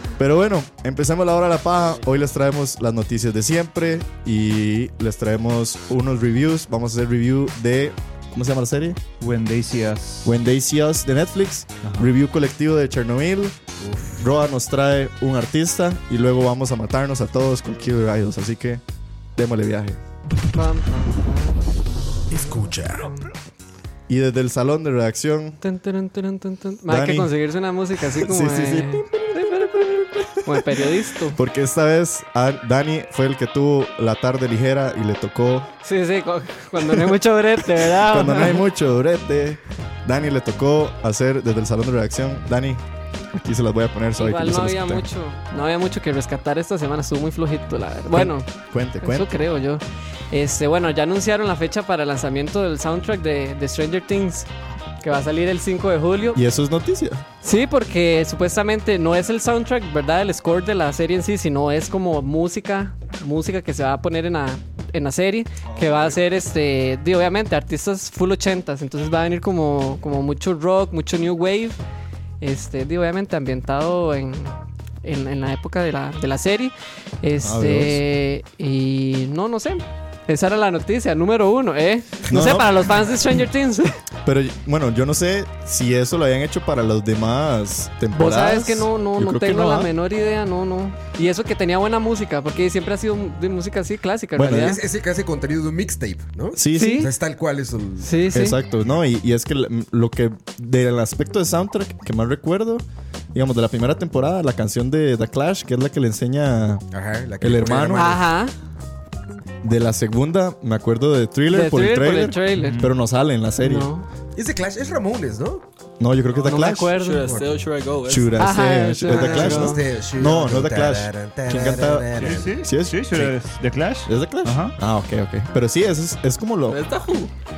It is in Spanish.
Pero bueno, empecemos la hora de la paja. Hoy les traemos las noticias de siempre y les traemos unos reviews. Vamos a hacer review de. ¿Cómo se llama la serie? When they see us. When They See Us de Netflix, review colectivo de Chernobyl. Roa nos trae un artista y luego vamos a matarnos a todos con Kill Your Idols. Así que démosle viaje. Pam, pam, Escucha. Y desde el salón de redacción, tun, turun, turun, tun, tun. Ma, Hay Dani. que conseguirse una música así como Sí, sí, sí. de- Como de periodista. porque esta vez a Dani fue el que tuvo la tarde ligera y le tocó. Sí, sí, cu- cuando no hay mucho brete, ¿verdad? Cuando no hay mucho durete, Dani le tocó hacer desde el salón de redacción. Dani, aquí se las voy a poner. Sorry, que Igual yo no se las había quité. mucho, no había mucho que rescatar esta semana, estuvo muy flojito, la verdad. Bueno, Cuente, eso cuente. creo yo. Este, bueno, ya anunciaron la fecha para el lanzamiento del soundtrack de, de Stranger Things, que va a salir el 5 de julio. Y eso es noticia. Sí, porque supuestamente no es el soundtrack, ¿verdad? El score de la serie en sí, sino es como música, música que se va a poner en la, en la serie, que va a ser, este, di, obviamente, artistas full 80s, entonces va a venir como, como mucho rock, mucho new wave, este, di, obviamente ambientado en, en, en la época de la, de la serie, este, y no, no sé. Esa era la noticia, número uno, ¿eh? No, No, sé, no. para los fans de Stranger Things. Pero bueno, yo no sé si eso lo habían hecho para las demás Vos temporadas. sabes que no, no, Yo no creo que tengo no, la ¿ah? menor idea, no, no. Y eso que tenía buena música, porque siempre ha sido de música así clásica, en Bueno, realidad. Es ese que hace contenido de un mixtape, ¿no? Sí, sí. O Sí. sea, es tal cual es el... Sí, sí. Exacto, no, y, y es que l- lo que del aspecto de soundtrack que más recuerdo, digamos, de la primera temporada, la canción de The Clash, que es la que le enseña Ajá, la El hermano. Ajá. de la segunda, me acuerdo de Thriller, De por, Thriller el por trailer, el tráiler. pero no sale en la serie. No. Es de Clash, es Ramones, ¿no? No, yo creo que es The No me Clash. acuerdo. Should I stay or should I go? Should I Ajá, stay? es Should- ¿Es The The Clash? Clash. no? No, no es The Clash. ¿Quién canta? Sí, sí, Sí, es- sí, sure, es ¿The Clash? ¿Es The Clash? Ajá. Ah, ok, ok. Pero sí, es, es, es como lo. ¿Está Who?